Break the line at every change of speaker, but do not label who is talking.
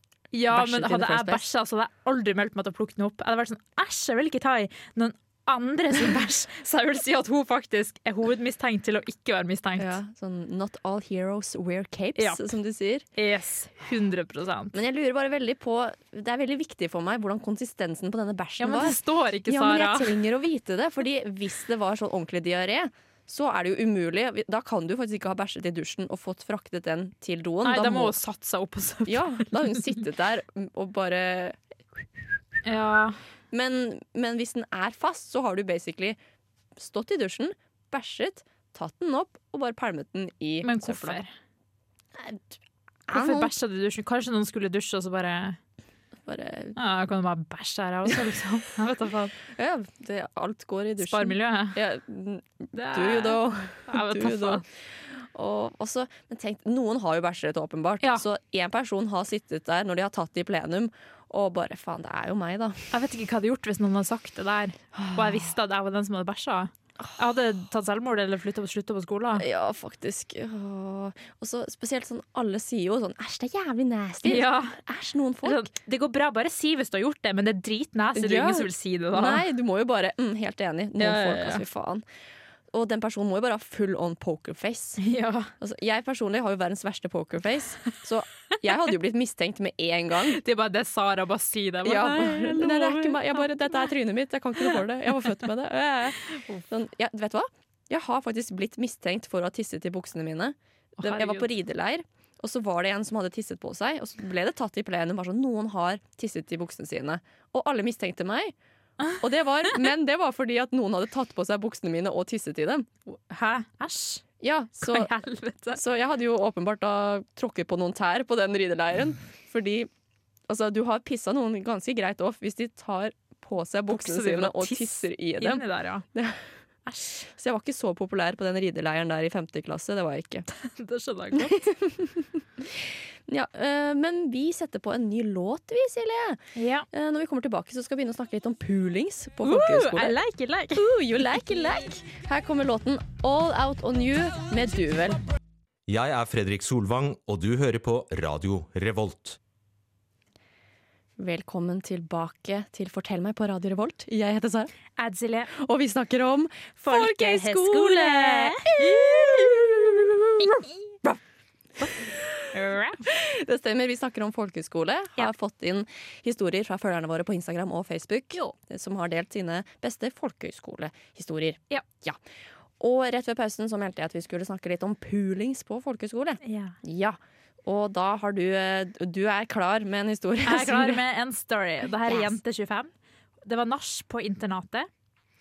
Ja,
Bæsjet
men
in the first
hadde jeg
place.
bæsja, så hadde jeg aldri meldt meg til å plukke den opp. Jeg hadde vært sånn æsj, jeg vil ikke ta i noen andre sin bæsj. Så jeg vil si at hun faktisk er hovedmistenkt til å ikke være mistenkt.
sånn Not all heroes wear capes,
Ja.
som de sier.
Yes, 100 Ja,
Men jeg lurer bare veldig på Det er veldig viktig for meg hvordan konsistensen på denne bæsjen
men det
var.
står ikke,
Ja, men
Sara.
jeg trenger å vite det, Fordi hvis det var sånn ordentlig diaré, så er det jo umulig. Da kan du faktisk ikke ha bæsjet i dusjen og fått fraktet den til doen.
Nei, da må hun satt seg opp på søpla.
ja, da har hun sittet der og bare
Ja.
Men, men hvis den er fast, så har du basically stått i dusjen, bæsjet, tatt den opp og bare pælmet den i
Men
søpla.
hvorfor?
Nei,
Hvorfor bæsja du i dusjen? Kanskje noen skulle dusje, og så bare
Bare,
ja, jeg Kan du bare bæsje her, jeg også, liksom? Jeg vet da faen.
ja, det, alt går i dusjen.
Spar miljøet.
Ja, n-
Det
do you know?
Jeg vet
Do
da
you know?
faen.
Og også, men tenk, noen har jo bæsjet, åpenbart.
Ja.
Så én person har sittet der når de har tatt det i plenum, og bare faen, det er jo meg, da.
Jeg vet ikke hva jeg hadde gjort hvis noen hadde sagt det der, og jeg visste at jeg var den som hadde bæsja. Jeg hadde tatt selvmord eller flytta på, slutta på skolen.
Ja, faktisk. Åh. Og så spesielt sånn, alle sier jo sånn æsj, det er jævlig nasty.
Ja.
Æsj, noen folk.
Sånn, Det går bra, bare si hvis du har gjort det, men det er dritnasty. Det er
Ja.
jo ingen som vil si det da.
Nei, du må jo bare mm, Helt enig. Noen
Ja, ja,
folk,
ja.
altså, fy faen. Og den personen må jo bare ha full on pokerface.
Ja.
Altså, jeg personlig har jo verdens verste pokerface, så jeg hadde jo blitt mistenkt med en gang.
Det er bare det Sara bare sier. Det. Jeg bare,
Ja,
nei, jeg
nei, det er
lover.
ikke meg. Jeg bare, dette er trynet mitt, jeg kan ikke noe for det. Jeg var født med det. Øh. Sånn, ja, vet du hva? Jeg har faktisk blitt mistenkt for å ha tisset i buksene mine.
Å,
Det- Jeg var på
herregud.
rideleir, og så var det en som hadde tisset på seg. Og så ble det tatt i plenum. Bare sånn, noen har tisset i buksene sine. Og alle mistenkte meg. Og det var, men det var fordi at noen hadde tatt på seg buksene mine og tisset i dem.
Hæ? Æsj?
Ja,
Hva
så
i helvete?
så jeg hadde jo åpenbart da tråkket på noen tær på den rideleiren. Fordi altså, du har pissa noen ganske greit off hvis de tar på seg buksene
Bukser de
sine
bare
og
tiss
tisser i dem.
Inni der, ja.
Det-
Æsj.
Så jeg var ikke så populær på den rideleiren der i femte klasse. Det var jeg ikke.
Det skjønner jeg godt.
Ja, øh, men vi setter på en ny låt, vi, Silje.
Ja.
Eh, når vi kommer tilbake, så skal vi begynne å snakke litt om poolings på
Uh, I
folkehøyskole.
like, I like.
Ooh, you like, you like. Her kommer låten All Out On You med Duel.
Jeg er Fredrik Solvang, og du hører på Radio Revolt.
Velkommen tilbake til Fortell meg på Radio Revolt. Jeg heter Sara.
Adsile.
Og vi snakker om folkehøyskole! Det stemmer, vi snakker om folkehøyskole. Har
Ja.
fått inn historier fra følgerne våre på Instagram og Facebook som har delt sine beste folkehøyskolehistorier.
Ja.
Og rett ved pausen så meldte jeg at vi skulle snakke litt om poolings på folkehøyskole.
Ja.
Ja. Og da har du eh, Du er klar med en historie.
Jeg er
som
klar
du-
med en story. Det her er
Yes.
jente 25. Det var nach på internatet.